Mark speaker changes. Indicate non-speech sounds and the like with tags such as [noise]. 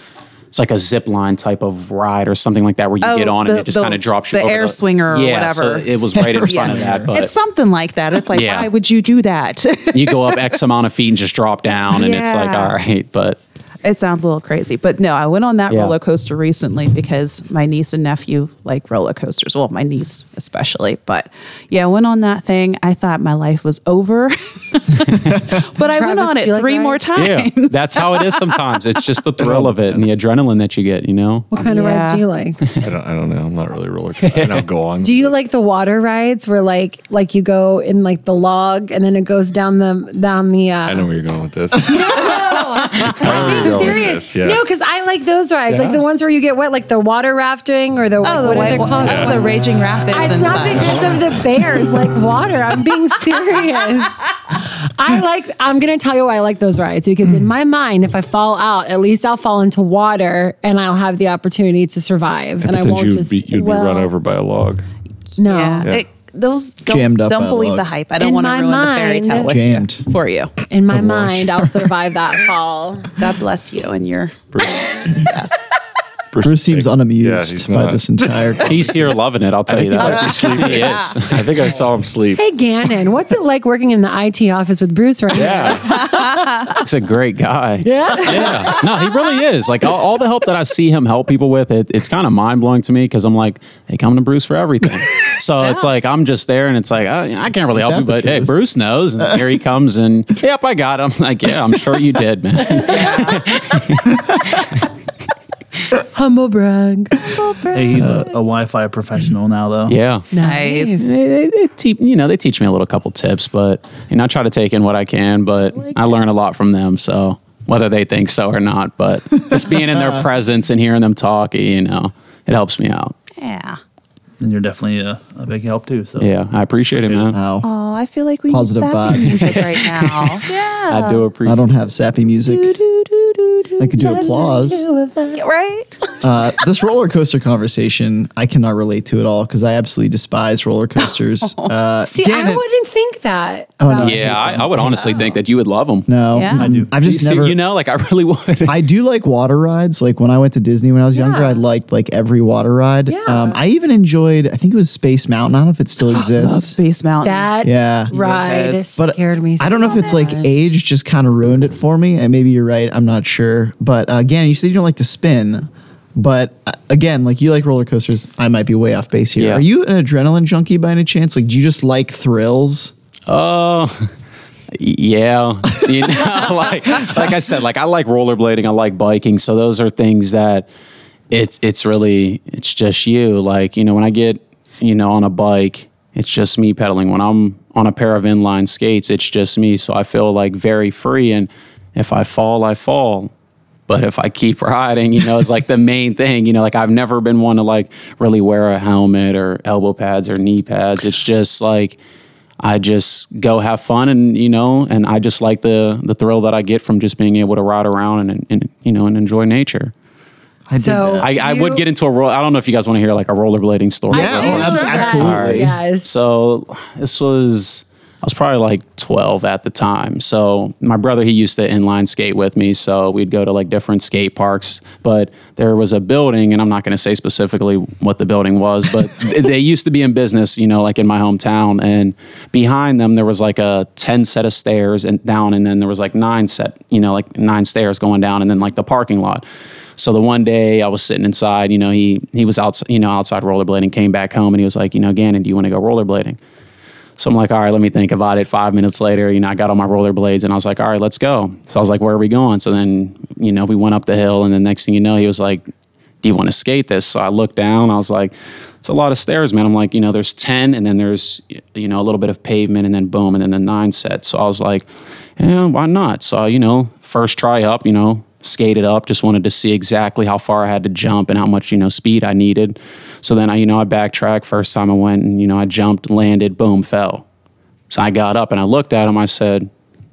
Speaker 1: it's like a zip line type of ride or something like that where you
Speaker 2: Oh,
Speaker 1: get on and
Speaker 2: the-
Speaker 1: it just
Speaker 2: the-
Speaker 1: kind of drops you
Speaker 2: the
Speaker 1: over
Speaker 2: air swinger or
Speaker 1: yeah, so
Speaker 2: whatever.
Speaker 1: it was
Speaker 2: [laughs]
Speaker 1: right in front of
Speaker 3: Yeah.
Speaker 1: that, but
Speaker 2: it's something like that. It's like,
Speaker 1: Yeah.
Speaker 2: why would you do that? [laughs]
Speaker 1: you go up X amount of feet and just drop down, and it's like
Speaker 2: Yeah.
Speaker 1: all right, but
Speaker 2: It sounds a little crazy, but no, I went on that
Speaker 1: Yeah.
Speaker 2: roller coaster recently because my niece and nephew like roller coasters. Well, my niece especially, but yeah, I went on that thing. I thought my life was over, [laughs] but I went
Speaker 4: Travis,
Speaker 2: on
Speaker 4: do
Speaker 2: it
Speaker 4: you like
Speaker 2: three more
Speaker 4: rides?
Speaker 1: yeah,
Speaker 2: times.
Speaker 1: that's how it is sometimes. It's just the thrill of it and the adrenaline that you get, you know.
Speaker 4: What kind of
Speaker 2: Yeah.
Speaker 4: rides do you like?
Speaker 5: I don't. I don't know. I'm not really roller. coaster. I don't go on.
Speaker 4: Do you like the water rides where like like you go in like the log and then it goes down the down the uh
Speaker 5: I know where you're going with this. I know [laughs] where you're
Speaker 4: I'm
Speaker 5: going with
Speaker 4: serious.
Speaker 5: this, yeah.
Speaker 4: No, because I like those rides, like
Speaker 5: Yeah.
Speaker 4: the ones where you get wet, like the water rafting or the like, what are they called?
Speaker 2: Oh, the raging rapids.
Speaker 4: It's not because of the bears like water. I'm
Speaker 2: [laughs]
Speaker 4: being serious. I like. I'm gonna tell you why I like those rides because in my mind, if I fall out, at least I'll fall into water and I'll have the opportunity to survive, and
Speaker 5: But
Speaker 4: I
Speaker 5: then
Speaker 4: won't
Speaker 5: you'd
Speaker 4: just
Speaker 5: be, you'd
Speaker 2: well-
Speaker 5: be run over by a log.
Speaker 4: no.
Speaker 2: yeah,
Speaker 5: Yeah.
Speaker 2: It, those don't,
Speaker 3: Jammed up by
Speaker 2: don't
Speaker 3: a
Speaker 2: believe
Speaker 3: log.
Speaker 2: the hype. I don't
Speaker 4: In
Speaker 2: want to
Speaker 4: my
Speaker 2: ruin the fairy
Speaker 4: mind-
Speaker 2: tale with
Speaker 3: Jammed.
Speaker 2: you, for you.
Speaker 4: In my mind, I'll survive
Speaker 5: [laughs]
Speaker 4: that fall.
Speaker 2: God bless you and your yes.
Speaker 5: Bruce,
Speaker 3: Bruce seems
Speaker 5: Yeah,
Speaker 3: unamused
Speaker 5: he's
Speaker 3: by
Speaker 5: not.
Speaker 3: this
Speaker 5: [laughs]
Speaker 3: entire.
Speaker 1: He's here loving it. I'll tell you that. He is.
Speaker 5: I think I saw him sleep.
Speaker 4: Hey Gannon, what's it like working in the IT office with Bruce right now?
Speaker 5: Yeah,
Speaker 1: [laughs] He's a great guy. Yeah. Yeah. No, he really is. Like all, all the help that I see him help people with, it, it's kind of mind blowing to me because I'm like, they come to Bruce for everything. So it's like, I'm just there and it's like, I, I can't really help you,
Speaker 3: That's the
Speaker 1: but hey,
Speaker 3: truth.
Speaker 1: Bruce knows. And here he comes and, yep, I got him. [laughs] Like, yeah, I'm sure you did, man.
Speaker 4: [laughs] Humble brag.
Speaker 6: He's a, a Wi-Fi professional now, though.
Speaker 1: Uh, Yeah.
Speaker 2: [laughs] Nice.
Speaker 1: They, they, they teach, you know, they teach me a little couple tips, but, you know, I try to take in what I can, but I learn a lot from them. So whether they think so or not, but just being in [laughs] their presence and hearing them talk, you know, it helps me out.
Speaker 2: Yeah.
Speaker 6: And you're definitely a, a big help too. So
Speaker 1: Yeah, I appreciate it, man.
Speaker 3: Wow.
Speaker 2: Oh, I feel like we
Speaker 3: Positive
Speaker 2: need sappy
Speaker 3: vibe.
Speaker 2: music right [laughs] now. yeah.
Speaker 1: I do appreciate.
Speaker 3: I don't have sappy music. I could do applause.
Speaker 2: Right?
Speaker 3: Uh, this roller coaster conversation, I cannot relate to at all because I absolutely despise roller
Speaker 2: [laughs]
Speaker 3: coasters. Uh,
Speaker 4: See, I
Speaker 3: Janet- Oh,
Speaker 4: wouldn't think that.
Speaker 3: no.
Speaker 1: Yeah, I, I would honestly think that you would love them.
Speaker 3: No,
Speaker 2: Yeah. I
Speaker 6: do.
Speaker 3: I've
Speaker 1: you,
Speaker 3: just
Speaker 1: see-
Speaker 3: never.
Speaker 1: you know, like I really would.
Speaker 3: I do like water rides. Like when I went to Disney when I was younger,
Speaker 4: Yeah.
Speaker 3: I liked like every water ride.
Speaker 4: Yeah.
Speaker 3: Um, I even enjoyed. I think it was Space Mountain. I don't know if it
Speaker 4: [gasps]
Speaker 3: still
Speaker 2: Love
Speaker 3: exists.
Speaker 2: Space Mountain.
Speaker 4: That
Speaker 3: Yeah.
Speaker 4: ride
Speaker 2: Yes.
Speaker 3: But
Speaker 4: scared me.
Speaker 3: I don't know
Speaker 4: so
Speaker 3: if it's like
Speaker 4: much.
Speaker 3: age just kind of ruined it for me. And maybe you're right. I'm not sure. But uh, again, you said you don't like to spin. But uh, again, like you like roller coasters. I might be way off base here.
Speaker 1: Yeah.
Speaker 3: Are you an adrenaline junkie by any chance? Like, do you just like thrills?
Speaker 1: Oh, [laughs] yeah. You know, [laughs] like like I said, like I like rollerblading, I like biking. So those are things that it's it's really it's just you. Like you know, when I get you know on a bike, it's just me pedaling. When I'm on a pair of inline skates, it's just me. So I feel like very free. And if I fall, I fall. But if I keep riding, you know, it's like the main thing. You know, like I've never been one to like really wear a helmet or elbow pads or knee pads. It's just like I just go have fun and you know, and I just like the the thrill that I get from just being able to ride around and, and you know and enjoy nature.
Speaker 3: I did
Speaker 4: So
Speaker 3: that.
Speaker 1: I, I
Speaker 4: you-
Speaker 1: would get into a roll. I don't know if you guys want to hear like a rollerblading story.
Speaker 3: Yeah,
Speaker 4: I do
Speaker 3: oh, abs-
Speaker 4: love that.
Speaker 3: absolutely.
Speaker 4: Yes.
Speaker 1: So this was I was probably like 12 at the time. So my brother he used to inline skate with me, so we'd go to like different skate parks, but there was a building and I'm not going to say specifically what the building was, but th- they used to be in business, you know, like in my hometown and behind them there was like a 10 set of stairs and down and then there was like nine set, you know, like nine stairs going down and then like the parking lot. So the one day I was sitting inside, you know, he he was outside, you know, outside rollerblading, came back home and he was like, you know, Gannon, do you want to go rollerblading? So I'm like, all right, let me think about it. Five minutes later, you know, I got on my rollerblades and I was like, all right, let's go. So I was like, where are we going? So then, you know, we went up the hill and the next thing you know, he was like, do you want to skate this? So I looked down, I was like, it's a lot of stairs, man. I'm like, you know, there's 10 and then there's, you know, a little bit of pavement and then boom, and then the nine set. So I was like, yeah, why not? So, you know, first try up, you know, skated up, just wanted to see exactly how far I had to jump and how much, you know, speed I needed. So then I, you know, I backtracked first time I went and, you know, I jumped, landed, boom, fell. So I got up and I looked at him. I said,